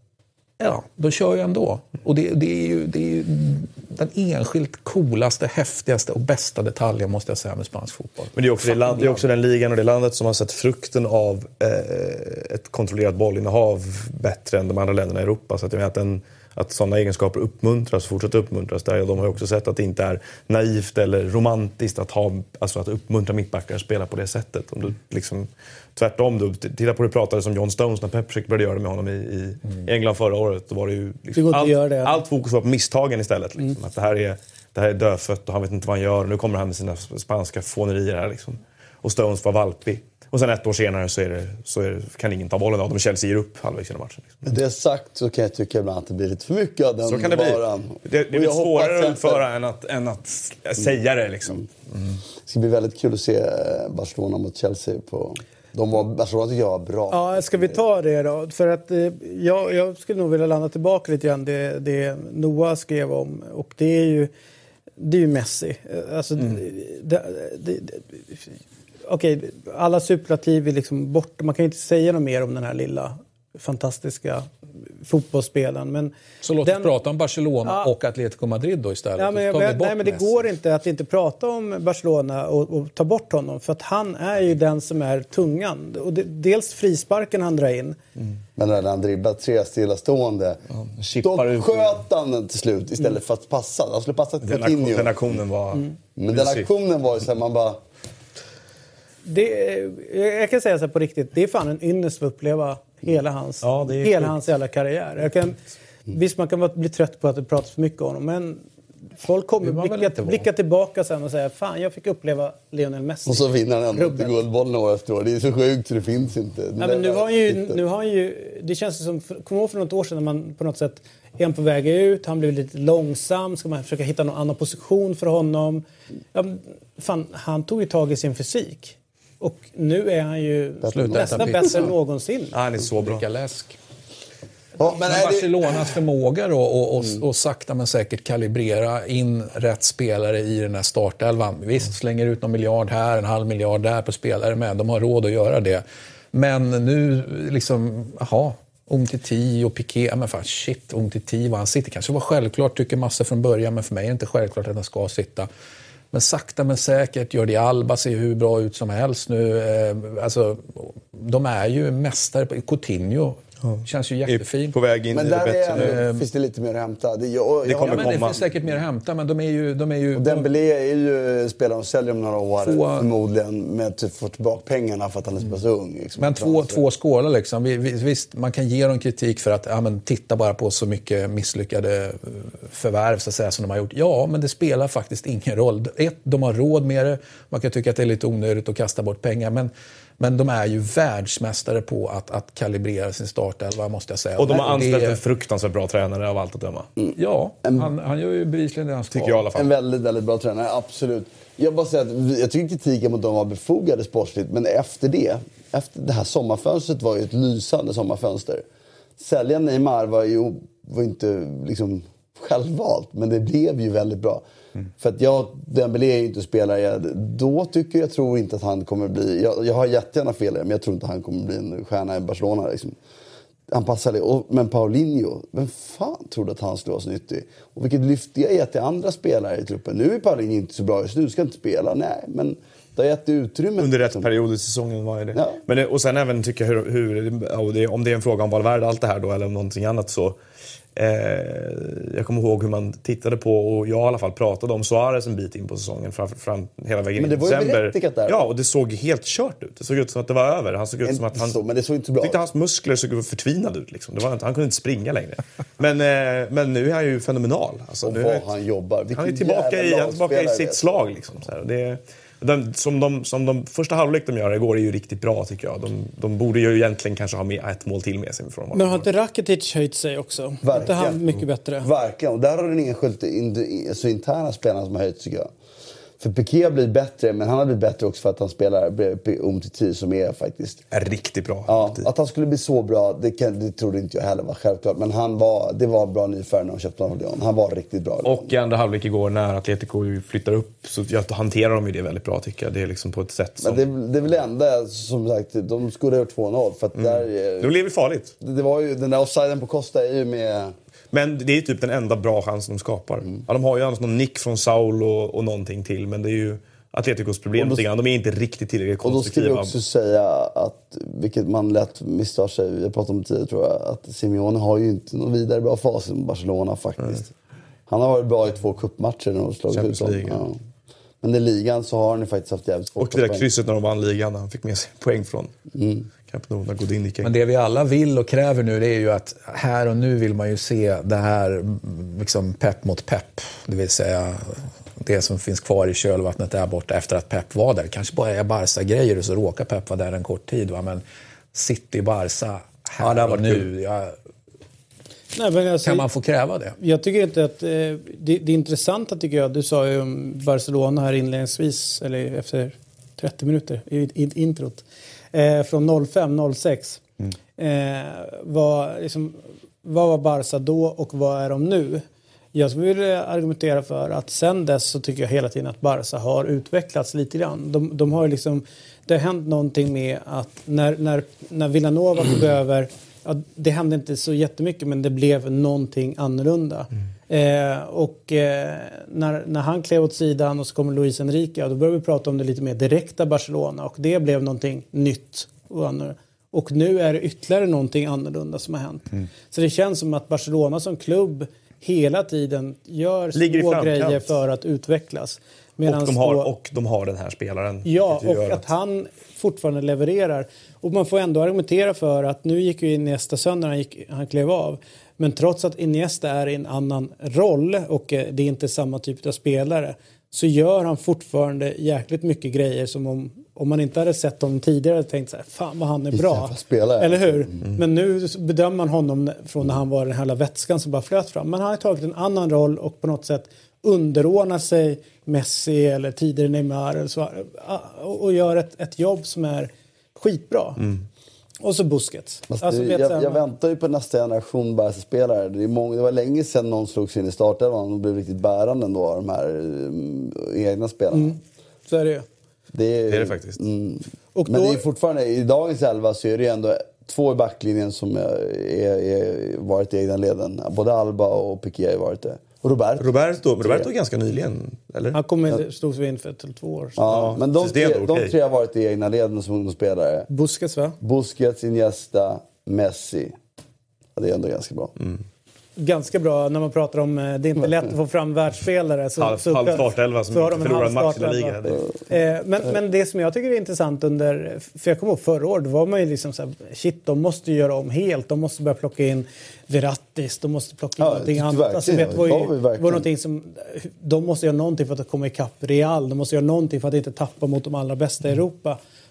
Ja, de kör ju ändå. Och det, det, är ju, det är ju den enskilt coolaste, häftigaste och bästa detaljen måste jag säga med spansk fotboll. Men det är, också det, land, det är också den ligan och det landet som har sett frukten av eh, ett kontrollerat bollinnehav bättre än de andra länderna i Europa. Så att jag menar att, den, att sådana egenskaper uppmuntras fortsätter uppmuntras där. De har också sett att det inte är naivt eller romantiskt att, ha, alltså att uppmuntra mittbackar att spela på det sättet. Om du liksom, tvärtom, du, titta på hur det pratades om John Stones när Pep försökte börja göra det med honom i, i England förra året. Då var det ju liksom, allt, det. allt fokus var på misstagen istället. Liksom. Att det här är det här är dödfött och han vet inte vad han gör. Nu kommer han med sina spanska fånerier här. Liksom. Och Stones var valpig. Och sen ett år senare så, är det, så är det, kan ingen ta bollen av dem. Chelsea ger upp halvvägs genom matchen. Liksom. Med det sagt så kan jag tycka ibland att det blir lite för mycket av den Så kan det bli. varan. Det, det lite jag svårare hoppas att utföra än att, än att säga det. Liksom. Det ska bli väldigt kul att se eh, Barcelona mot Chelsea. På... De var, Barcelona tycker jag var bra. Ja, ska vi ta det då? För att eh, jag, jag skulle nog vilja landa tillbaka lite grann det, det Noah skrev om. Och det är ju, det är ju Messi. Eh, Alltså, det, det, det, Okej, alla superlativ är liksom borta. Man kan ju inte säga något mer om den här lilla fantastiska fotbollsspelaren. Men Så låt den- oss prata om Barcelona Ja. och Atletico Madrid då istället. Ja, men, bort nej, men det går inte att inte prata om Barcelona och, och ta bort honom. För att han är ju den som är tungan. Och det, dels frisparken han drar in. Men när han dribblade tre stillastående, chippar då ut. sköt han den till slut istället för att passa. Han skulle passa till Coutinho. den aktionen var Men den aktionen var ju så här, man bara... Det, jag kan säga så på riktigt, det är fan en ynnest att uppleva hela hans, Ja, hela hans jävla karriär. Jag kan, visst, man kan vara- bli trött på att det pratas för mycket om honom, men folk kommer blicka, inte blicka tillbaka sen och säga fan, jag fick uppleva Lionel Messi. Och så vinner han ändå till Guldbollen år efter år. Det är så sjukt så det finns inte. Ja, men nu har han ju, nu har han ju, det känns som, kommer ihåg för något år sedan när man på något sätt är han på väg ut, han blev lite långsam, ska man försöka hitta någon annan position för honom? Ja, fan, han tog ju tag i sin fysik. Och nu är han ju Sluta nästan bättre än någonsin. Ja, han är så bra. Läsk. Ja, men Men är det... Barcelonas förmåga då och, och, och sakta men säkert kalibrera in rätt spelare i den här startelvan. Visst, slänger ut någon miljard här, en halv miljard där på spelare med. De har råd att göra det. Men nu liksom, jaha, Umtiti och Piqué, ja, men fan shit, Umtiti var han sitter. kanske var självklart, tycker massor från början, men för mig är det inte självklart att han ska sitta. Men sakta men säkert, Jordi Alba ser hur bra ut som helst nu. Eh, alltså, de är ju mästare. på Coutinho känns ju jättefin. På väg in Men i det där bättre är, nu. ändå- finns det lite mer att hämta. Det, jag, Det kommer Ja, men det komma. finns säkert mer att hämta, men de är ju... De är ju Och Dembélé är ju spelare de säljer om några år Två- förmodligen. Med att få tillbaka pengarna för att han är så pass ung. Liksom. Men två, två skålar liksom. Vi- vi- Visst, man kan ge dem kritik för att ja, men titta bara på så mycket misslyckade eh, förvärv så att säga, som de har gjort. Ja, men det spelar faktiskt ingen roll. Ett, de har råd med det. Man kan tycka att det är lite onödigt att kasta bort pengar. Men, men de är ju världsmästare på att, att kalibrera sin startelva, måste jag säga. Och de har Det- anställt en fruktansvärt bra tränare av allt att döma. Ja, han, han gör ju bevisligen det han ska. Tycker jag i alla fall. En väldigt, väldigt bra tränare, absolut. Jag bara säger att jag tycker kritiken mot dem var befogade sportsligt, men efter det, efter det här sommarfönstret var ju ett lysande sommarfönster. Sälja Neymar var ju var inte liksom självvalt, men det blev ju väldigt bra. För att jag, Dembélé är ju inte spelare jag, då tycker jag, tror inte att han kommer bli, jag, jag har jättegärna fel men jag tror inte han kommer bli en stjärna i Barcelona. Liksom. Han passar det. Men Paulinho, vem fan trodde att han skulle vara så nyttig? Och vilket lyft det gett till andra spelare i truppen. Nu är Paulinho inte så bra just nu, ska inte spela. Nej, men det har gett utrymme. Under rätt period i säsongen var det. Ja. Men det, och sen även tycker jag hur, hur om det är en fråga om Valverde, allt det här då, eller om någonting annat så. Eh, jag kommer ihåg hur man tittade på, och jag i alla fall pratade om Suarez en bit in på säsongen, fram, fram hela vägen Men det var ju berättigat där. Ja, och det såg helt kört ut. Det såg ut som att det var över. Han såg ut som att han... Så, men det såg inte bra tyckte hans muskler såg förtvinade ut. Liksom. Det var inte, han kunde inte springa längre. Men, eh, men nu är han ju fenomenal. Alltså, Och nu vad är- han jobbar. Vilken han är tillbaka i, han tillbaka i sitt slag. Liksom, så här. Det, den, som, de, som de första halvlek de gör igår är ju riktigt bra tycker jag. De, de borde ju egentligen kanske ha med ett mål till med sig. Från Men har inte Rakitic höjt sig också? Är inte han mycket bättre? Verkligen. Och där har den enskilt in, alltså interna spelarna som har höjt tycker jag. För Piqué blir bättre, men han har blivit bättre också för att han spelar Umtiti som är faktiskt... är riktigt bra. Ja, att han skulle bli så bra, det, kan, det trodde inte jag heller var självklart. Men han var, det var bra nyförvärv när de köpte honom från. Han var riktigt bra. Och i andra halvlek igår när Atletico flyttar upp så hanterar de ju det väldigt bra tycker jag. Det är liksom på ett sätt som... Men det, det är väl det enda, som sagt, de skulle ha gjort 2-0. För att Mm. där, Nu blev det farligt. det, det var ju, den där offsiden på Costa är ju med... Men det är typ den enda bra chansen de skapar. Mm. Ja, de har ju annars någon nick från Saul och, och någonting till, men det är ju Atleticos problem lite grann. De är inte riktigt tillräckligt Och då vi konstruktiva. också säga att, vilket man lätt misstar sig, jag pratade om det tidigare tror jag, att Simeone har ju inte någon vidare bra fas med Barcelona faktiskt. Han har varit bra i två cupmatcher när de slagit ut dem. Ja. Men i ligan så har han ju faktiskt haft jävligt svårt Och det där krysset när de vann ligan, han fick med sig poäng från Mm. Camp Godin. Men det vi alla vill och kräver nu det är ju att här och nu vill man ju se det här mm, liksom pepp mot pepp. Det vill säga det som finns kvar i kölvattnet där borta efter att Pep var där. Kanske bara är Barca-grejer och så råkar Pep vara där en kort tid. Va? Men City, Barca, här Ja, och nu. kul. Ja, Nej, men alltså, kan man få kräva det? Jag tycker inte att... Eh, det, det intressanta tycker jag, du sa ju om Barcelona här inledningsvis, eller efter 30 minuter i, i introt. Eh, från 05-06. Eh, vad, liksom, vad var Barca då och vad är de nu? Jag skulle vilja argumentera för att sen dess så tycker jag hela tiden att Barca har utvecklats lite grann. De, de har liksom, det har hänt någonting med att när, när, när Villanova tog över, ja, det hände inte så jättemycket men det blev någonting annorlunda. Mm. Eh, och eh, när, när han klev åt sidan och så kommer Luis Enrique, ja, då började vi prata om det lite mer direkta Barcelona och det blev någonting nytt och nu är det ytterligare någonting annorlunda som har hänt. Så det känns som att Barcelona som klubb hela tiden gör Ligger små grejer för att utvecklas. och, de har, då- och de har den här spelaren. Ja, och att han fortfarande levererar. Och man får ändå argumentera för att nu gick ju Iniesta sönder, han, gick, han klev av. Men trots att Iniesta är i en annan roll och eh, det är inte samma typ av spelare så gör han fortfarande jäkligt mycket grejer som om, om man inte hade sett honom tidigare hade tänkt så här, fan vad han är bra. Eller hur? Men nu bedömer man honom från när han var den här vätskan som bara flöt fram. Men han har tagit en annan roll och på något sätt underordnar sig Messi eller tidigare Neymar eller så, och gör ett, ett jobb som är skitbra. Och så Busquets. Alltså, vet jag, jag man- väntar ju på nästa generation Barca-spelare. Det, är många- det var länge sedan någon slogs in i startelvan och blev riktigt bärande ändå av de här eh, egna spelarna. Så är det ju. Det är Det är det faktiskt. Mm. Och Men då- det är fortfarande, i dagens elva så är det ju ändå två i backlinjen som är, är, är varit i egna leden. Både Alba och Piqué har varit det. Och Roberto. Roberto, Roberto är ganska nyligen, eller? Han kommer stod vi in för ett eller två år sedan. Ja, men de tre, ändå de tre har varit i egna leden som ungdomsspelare. Busquets va? Busquets, Iniesta, Messi. Ja, det är ändå ganska bra. Mm. Ganska bra när man pratar om eh, det är inte lätt att få fram världsspelare. Så, Halv- så, halv startelva som så har inte de en förlorar en match i La. Liga. Eh, men, men det som jag tycker är intressant under, för jag kommer ihåg förra året, då var man ju liksom så här, shit de måste ju göra om helt, de måste börja plocka in Verrattis, de måste plocka in Ja, någonting annat. Alltså, vet, var, ju, var någonting som, de måste göra någonting för att komma ikapp Real, de måste göra någonting för att inte tappa mot de allra bästa i Europa.